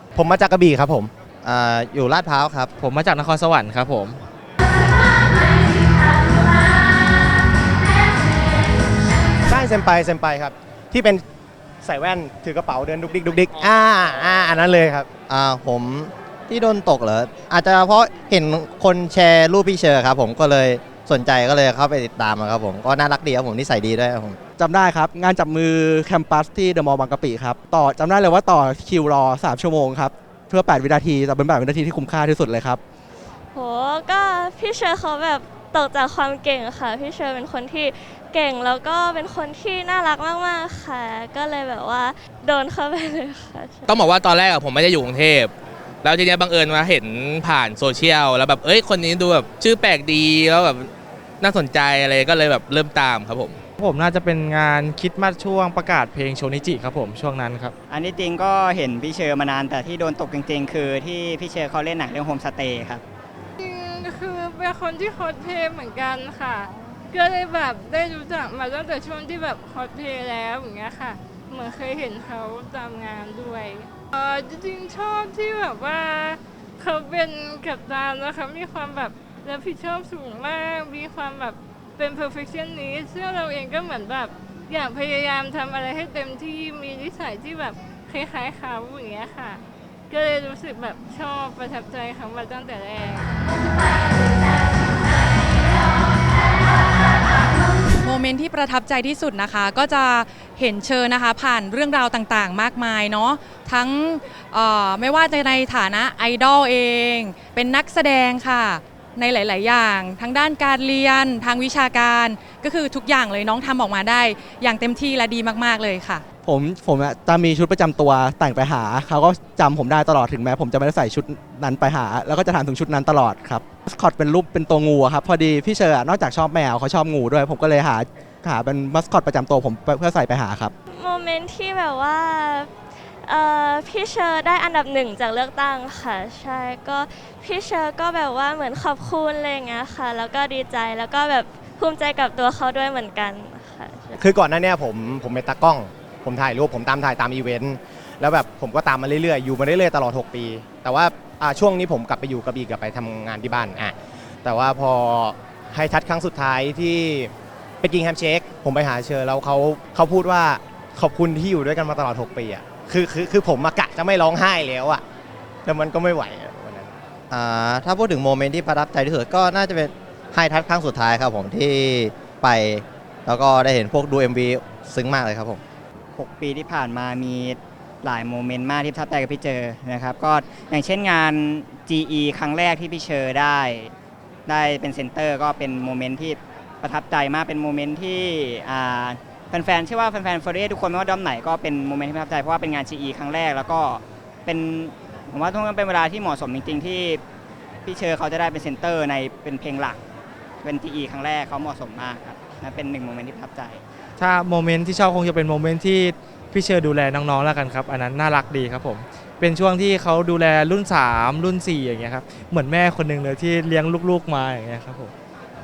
ผมมาจากกระบี่ครับผมอ่าอยู่ลาดพร้าวครับ ผมมาจากนครสวรรค์ครับผมใช่เซมไปเซมไปครับ ที่เป็นใส่แว่นถือกระเป๋าเดินดุกดิกดุกดิกอ่าอ่าอันนั้นเลยครับอ่าผมที่โดนตกเหรออาจจะเพราะเห็นคนแชร์รูปพี่เชอร์ครับ ผมก็เลยสนใจก็เลยเข้าไปติดตามอะครับผมก็น่ารักดีครับผมนิสัยดีด้วยครับผม จำได้ครับ งานจับมือแคมปัสที่เดอะมอลล์บางกะปิครับ ต่อจำได้เลยว่าต่อคิวรอ 3 ชั่วโมงครับ เพื่อ 8 วินาทีแต่เป็น8วินาทีที่คุ้มค่าที่สุดเลยครับ โห ก็พี่เชอร์เขาแบบตกจากความเก่งค่ะ พี่เชอร์เป็นคนที่เก่งแล้วก็เป็นคนที่น่ารักมาก ๆ ค่ะ ก็เลยแบบว่าโดนเข้าไปเลยค่ะต้องบอกว่าตอนแรกอะผมไม่ได้อยู่กรุงเทพแล้วทีเนี้ยบังเอิญมาเห็นผ่านโซเชียลแล้วแบบเอ้ยคนนี้ดูแบบชื่อแปลกดีแล้วแบบน่าสนใจอะไรก็เลยแบบเริ่มตามครับผม ผมน่าจะเป็นงานคริดมาสช่วงประกาศเพลงโชนิจิครับผมช่วงนั้นครับ อันที่จริงก็เห็นพี่เชอร์มานานแต่ที่โดนตกจริงๆ คือที่พี่เชอร์เขาเล่นหนังเรื่องโฮมสเตย์ครับคือเป็นคนที่คอสเพลย์เหมือนกันค่ะ ก็เลยแบบได้รู้จักมาตั้งแต่ช่วงที่แบบคอสเพลย์แล้วอย่างเงี้ยค่ะ เหมือนเคยเห็นเขาตามงานด้วยเออจริงๆชอบที่แบบว่าเขาเป็นกัปตันนะคะมีความแบบรับผิดชอบสูงมากมีความแบบ เป็น perfectionist ซึ่งเราเองก็เหมือนแบบ อยากพยายามทำอะไรให้เต็มที่มีนิสัยที่แบบคล้ายๆเขาอย่างเงี้ยค่ะ ก็เลยรู้สึกแบบชอบประทับใจเขามาตั้งแต่แรก โมเมนต์ที่ประทับใจที่สุดนะคะ ก็จะเห็นเชิญนะคะผ่านเรื่องราวต่างๆ มากมายเนาะทั้งเอ่อไม่ว่าจะในฐานะไอดอลเอง เป็นนักแสดงค่ะ ในหลาย ๆ อย่าง ทั้งด้านการเรียน ทางวิชาการ ก็คือทุกอย่างเลยน้องทำออกมาได้ อย่างเต็มที่และดีมาก ๆ เลยค่ะ ผมผมอะจะมีชุดประจำตัวแต่งไปหา เขาก็จำผมได้ตลอดถึงแม้ผมจะไม่ได้ใส่ชุดนั้นไปหา แล้วก็จะถามถึงชุดนั้นตลอดครับมัสคอตเป็นรูปเป็นตัวงูอะครับพอดีพี่เชอร์อะนอกจากชอบแมวเขาชอบงูด้วย ผมก็เลยหาหาเป็นมัสคอตประจำตัวผมเพื่อใส่ไปหาครับ โมเมนต์ที่แบบว่า เอ่อพี่เชอร์ได้อันดับหนึ่งจากเลือกตั้งค่ะ ใช่ก็พี่เชอร์ก็แบบว่าเหมือนขอบคุณอะไรอย่างเงี้ยค่ะ แล้วก็ดีใจแล้วก็แบบภูมิใจกับตัวเขาด้วยเหมือนกันค่ะคือก่อนหน้าเนี้ผมผมเป็นตากล้อง ผมถ่ายรูปผมตามถ่ายตามอีเวนต์แล้วแบบผมก็ตามมาเรื่อยๆอยู่มาเรื่อยๆตลอด 6 ปี แต่ว่าอ่าช่วงนี้ผมกลับไปอยู่กระบี่กลับไปทำงานที่บ้านอะแต่ว่าพอให้ทัดครั้งสุดท้ายที่เป็นกิงแฮมเชคผมไปหาเชอร์แล้วเขาเขาพูดว่าขอบคุณที่อยู่ด้วยกันมาตลอด 6 ปีอะ คือคือคือผมมากะจะไม่ร้องไห้แล้วอะแต่มันก็ไม่ไหวอะวันนั้น อ่าถ้าพูดถึงโมเมนต์ที่ประทับใจที่สุดก็น่าจะเป็นไฮทัชครั้งสุดท้ายครับผมที่ไป แล้วก็ได้เห็นพวกดู MV ซึ้งมากเลยครับผม 6 ปีที่ผ่านมามีหลายโมเมนต์มากที่ประทับใจกับพี่เจอนะครับ ก็อย่างเช่นงาน GE ครั้งแรกที่พี่เชอร์ได้ ได้เป็นเซนเตอร์ก็เป็นโมเมนต์ที่ประทับใจมากเป็นโมเมนต์ที่อ่า แฟนๆเชื่อว่าแฟนๆเฟอร์เรทุกคนไม่ว่าด้อมไหนก็เป็นโมเมนต์ที่ประทับใจเพราะว่าเป็นงาน GE ครั้งแรก แล้วก็เป็นผมว่าทุกคนเป็นเวลาที่เหมาะสมจริงๆ ที่พี่เชอร์เขาจะได้เป็นเซนเตอร์ในเป็นเพลงหลักเป็น GE ครั้งแรกเขาเหมาะสมมากครับนั่นเป็นหนึ่งโมเมนต์ที่ประทับใจ ถ้าโมเมนต์ที่ชอบคงจะเป็นโมเมนต์ที่พี่เชอร์ดูแลน้องๆแล้วกันครับ อันนั้นน่ารักดีครับผมเป็นช่วงที่เขาดูแลรุ่น 3 รุ่น 4 อย่างเงี้ยครับเหมือนแม่คนหนึ่งเลยที่เลี้ยงลูกๆมาอย่างเงี้ยครับผม